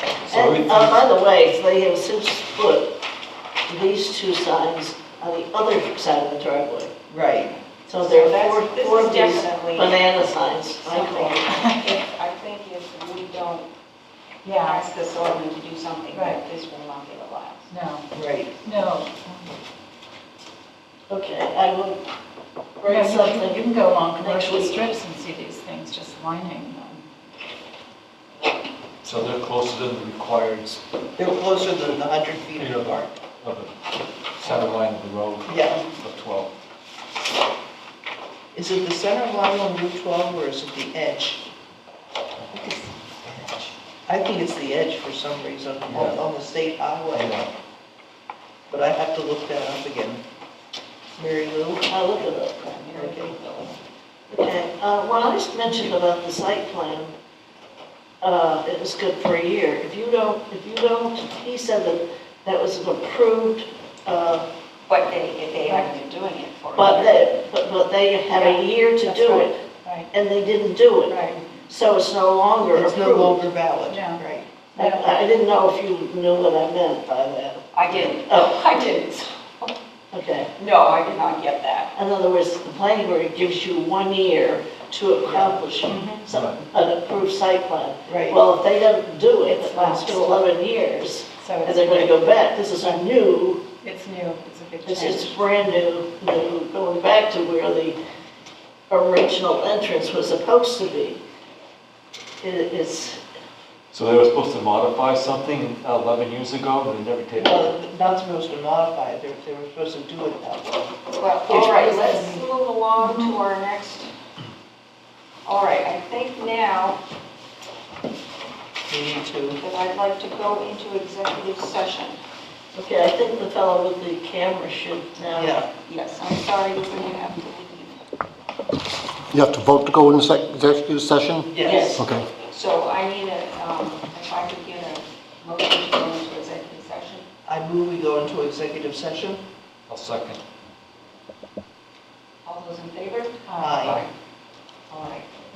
So we And, uh, by the way, they have since put these two signs on the other side of the driveway. Right. So there So that's- are this four, four is of these definitely banana signs, I call Something, them. if, I think if we don't ask the selectmen to do something, that Right. this will not get allowed. No, Right. no. Okay, I will No, you write can- You something. can go along next commercial week. strips and see these things, just lining them. So they're closer than the required s- They're closer than the 100 feet apart. of the center line of the road Yeah. of 12. Is it the center line on Route 12 or is it the edge? I think it's the edge for some reason on Yeah. on the state highway, Yeah. but I have to look that up again. Mary Lou? I'll look it up. Okay. Okay, uh, when I was mentioned about the site plan, uh, it was good for a year. If you don't, if you don't, he said that that was an approved, uh, But they, if they haven't been doing it for. a but year. they, but but they have a year to That's do right, it, Right, and they didn't do it. right. So it's no longer It's no approved. longer valid, Yeah. right? I I didn't know if you knew what I meant by that. I didn't, Oh. I didn't. Okay. No, I did not get that. In other words, the planning board gives you one year to accomplish Mm-hmm. some, an approved site plan. Right. Well, if they don't do it, it lasts lapsed. for 11 years, So and they're going to it's, go back. This is a new, it's new, it's a big this is change. brand new, new, going back to where the original entrance was supposed to be. It- It's, So they were supposed to modify something 11 years ago, and they never did. Well, not supposed to modify it, they were supposed to do it that way. Well, all right, let's move along to our next. All right, I think now We need to, that I'd like to go into executive session. okay, I think the fellow with the camera should now. yeah. Yes, I'm sorry, we're going to have to leave. You have to vote to go into sec- executive session? Yes. Okay. So I need a, um, if I could get a motion to go into executive session. I move we go into executive session. I'll second. All those in favor? Aye. All right.